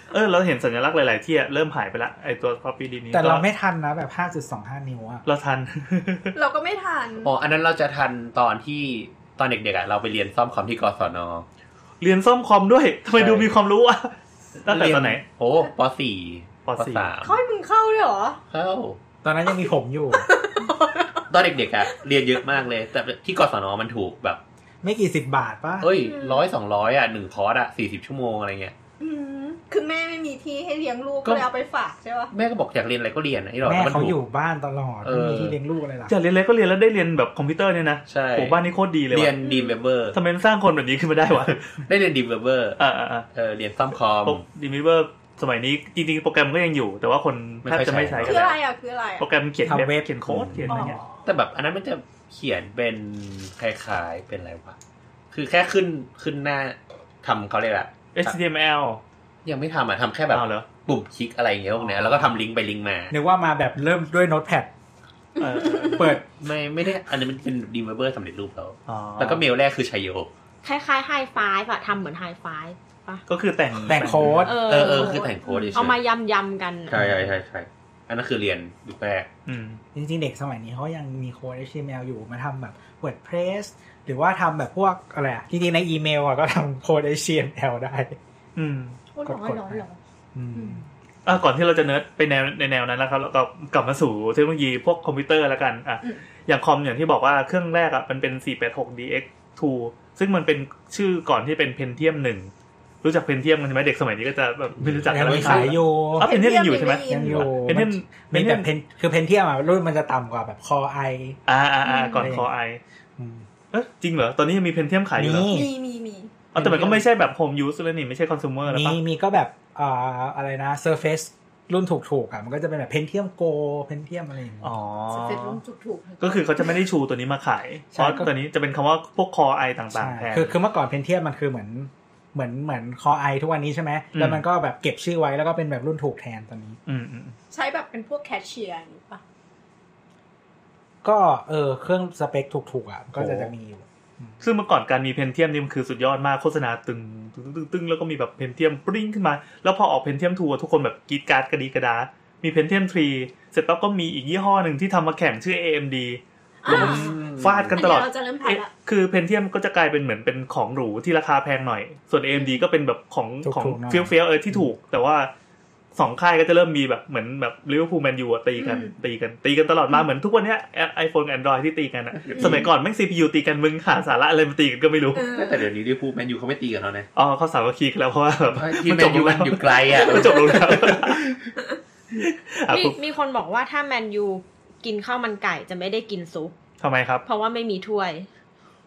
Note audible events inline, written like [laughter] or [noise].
เออเราเห็นสัญลักษณ์หลาย ๆ ที่อะเริ่มหายไปละไอตัว floppy disk นี้ แต่เรา ก็ ไม่ทันนะแบบ 5.25 นิ้วอะ เราทัน [laughs] เราก็ไม่ทัน อ๋อ อันนั้นเราจะทันตอนที่ตอนเด็กๆอ่ะเราไปเรียนซ่อมคอมที่กศน เรียนซ่อมคอมด้วยทำไม ใช่ ดูมีความรู้อะ [laughs] ตั้งแต่ตอนไหน โอ้ปป .4 สี่ เขาให้มึงเข้าด้วยเหรอ 3เข้า ตอนนั้นยังมีผมอยู่ ตอนเด็กๆอ่ะเรียนเยอะมากเลย แต่ที่กศนมันถูกแบบ ไม่กี่สิบบาทปะ เอ้ยร้อยสองร้อยอ่ะหนึ่งคอร์สอ่ะสี่สิบชั่วโมงอะไรเงี้ย อืมคือแม่ไม่มีที่ให้เลี้ยงลูกก็ก็เลยเอาไปฝากใช่ปะ แม่ก็บอกอยากเรียนอะไรก็เรียนนะที่เรา แม่ มัน เขา ถู อก ยู่บ้านตลอด เอ ไม่ อ มีที่เลี้ยงลูกอะไรหรอก จากเรียนเล็กก็เรียนแล้วได้เรียนแบบคอมพิวเตอร์เนี่ยนะ ใช่ โหบ้านนี้โคตรดีเลย เรีย ว่ะ นดีมเวเบอร์ ทำไมมันสร้างคนแบบนี้ขึ้นมาได้วะ ได้เรียนดีมเวเบอร์ อ่าอ่าอ่า เออเรียนซ่อมคอม พวกดิมิเวอร์สมัยนี้จริง ๆ โปรแกรมก็ยังอยู่ แต่ว่าคน ไม่ แทบค่อย จะไม่ ใช้ ใช้กั คื น อ แล้ อะไร ว อ่ะคืออะไรอ่ะ โปรแกรมเขียนเว็บเขียนโค้ดเขียนอะไรเงี้ย แต่แบบอันนั้นมันจะเขียนเป็นคล้ายๆเป็นอะไรวะคือแค่ขึ้นขึ้นหน้าทำเขาเรียกอะไร HTML ยังไม่ทำอ่ะทำแค่แบบ เอาเหรอ ปุ่มคลิกอะไรอย่างเงี้ยพวกเนี้ยแล้วก็ทำลิงก์ไปลิงก์มา นึกว่ามาแบบเริ่มด้วยโน้ตแพด เออ เปิด ไม่ไม่ได้อันนี้มันเป็นดีมเวเบอร์สำเร็จรูปแล้ว อ๋อ แล้วก็เมลแรกคือชัยโย คล้ายๆไฮไฟฟ์อะทำเหมือนไฮไฟฟ์ปะ ก็คือแต่ง แต่งโค้ด เอ เออเออคือแต่งโค้ดเฉยๆ เอามายำยำๆกัน ใช่ใช่ใช่ใช่อันนั้นคือเรียนยุคแรก อืม จริงๆ เด็กสมัยนี้เขายังมีโค้ด HTML อยู่มาทำแบบ WordPress หรือว่าทำแบบพวกอะไรอะจริงๆ ในอีเมลอะก็ทำโค้ด HTML ได้ อืม โอ้ยร้อนร้อนร้อน อืม อ่ะก่อนที่เราจะเนิร์ดไปแนวในแนวนั้นแล้วครับเราก็กลับมาสู่เทคโนโลยีพวกคอมพิวเตอร์แล้วกันอ่ะ อืม อย่างคอมอย่างที่บอกว่าเครื่องแรกอ่ะมันเป็น 486DX2 ซึ่งมันเป็นชื่อก่อนที่เป็น Pentium 1 รู้จัก Pentium กันใช่ไหมเด็กสมัยนี้ก็จะแบบไม่รู้จักกั ยั น ง แล้ว มีขายอยู่ อ๋อ Pentium ยังอยู่ใช่ไหม ยังอยู่ Pentium มีแบบ Pentium เพนคือเพนเทียมอะรุ่นมันจะต่ำกว่าแบบคอไอ อ่าอ่าอ่าก่อนคอไอ ม เอ๊ะจริงเหรอ ตอนนี้ยังมี Pentium ขายอยู่เหรอ มี มีมีมี อ๋อแต่มันก็ไม่ใช่แบบ Home Use แล้วนี่ไม่ใช่ Consumer แล้ว มี ปะ มีก็แบบเอ่ออะไรนะ Surface รุ่นถูกๆอ่ะมันก็จะเป็นแบบเพนเทียมโกเพนเทียมอะไรอย่างเงี้ย อ๋อ สเปซรุ่มถูกๆ ก็คือเขาจะไม่ได้ชูตัวนี้มาขายเพใช่ราะ ก็ ตัวนี้จะเป็นคำว่าพวกคอไอต่าง ๆ แทน คือคือเมื่อก่อนเพนเทียมมันคือเหมือนเหมือนเหมือนคอไอทุกวันนี้ใช่ไหม อืม แล้วมันก็แบบเก็บชื่อไว้แล้วก็เป็นแบบรุ่นถูกแทนตอนนี้ อืมอืม ใช้แบบเป็นพวกแคชเชียร์อย่างงี้ปะ ก็เออเครื่องสเปคถูกๆอ่ะมันก็จะ โอ้ จะมีอยู่ ซึ่งเมื่อก่อนการมีเพนเทียมนี่มันคือสุดยอดมากโฆษณาตึงตึงตึงตึงแล้วก็มีแบบเพนเทียมปริ้งขึ้นมา แล้วพอออกเพนเทียมทัวทุกคนแบบกรีดกราร์ดกระดีกระดา มีเพนเทียมทรีเสร็จปั๊บก็มีอีกยี่ห้อหนึ่งที่ทำมาแข่งชื่อ AMD อ่า ฟาดกันตลอด เเราจะเริ่มผ่าน เอ๊ะ ละ คือเพนเทียมก็จะกลายเป็นเหมือนเป็นของหรูที่ราคาแพงหน่อย ส่วน AMD ก็เป็นแบบของ ถูกๆ ของ หน่อย เฟี้ยวเฟี้ยวๆเออที่ถูก แต่ว่าสองค่ายก็จะเริ่มมีแบบเหมือนแบบลิเวอร์พูลแมนยูตีกัน อืม ตีกันตีกันตลอดมาเหมือนทุกวันเนี้ยไอโฟนแอนดรอยที่ตีกันอะสมัยก่อนแม่งซีพียูตีกันมึงหาสาระอะไรมาตีกันก็ไม่รู้ เออ แต่เดี๋ยวนี้ลิเวอร์พูลแมนยูเขาไม่ตีกันแล้วนะ อ๋อเขาสามัคคีกันแล้วเพราะว่าแบบ ทีม มัน แม จ น บ ยู ลง มั แล้ น ว อยู่ไกลอ่ะ มันจบลงแล้วอ่ะ มี ปุ๊บ มีคนบอกว่าถ้าแมนยู กินข้าวมันไก่จะไม่ได้กินซุป ทำไมครับ เพราะว่าไม่มีถ้วย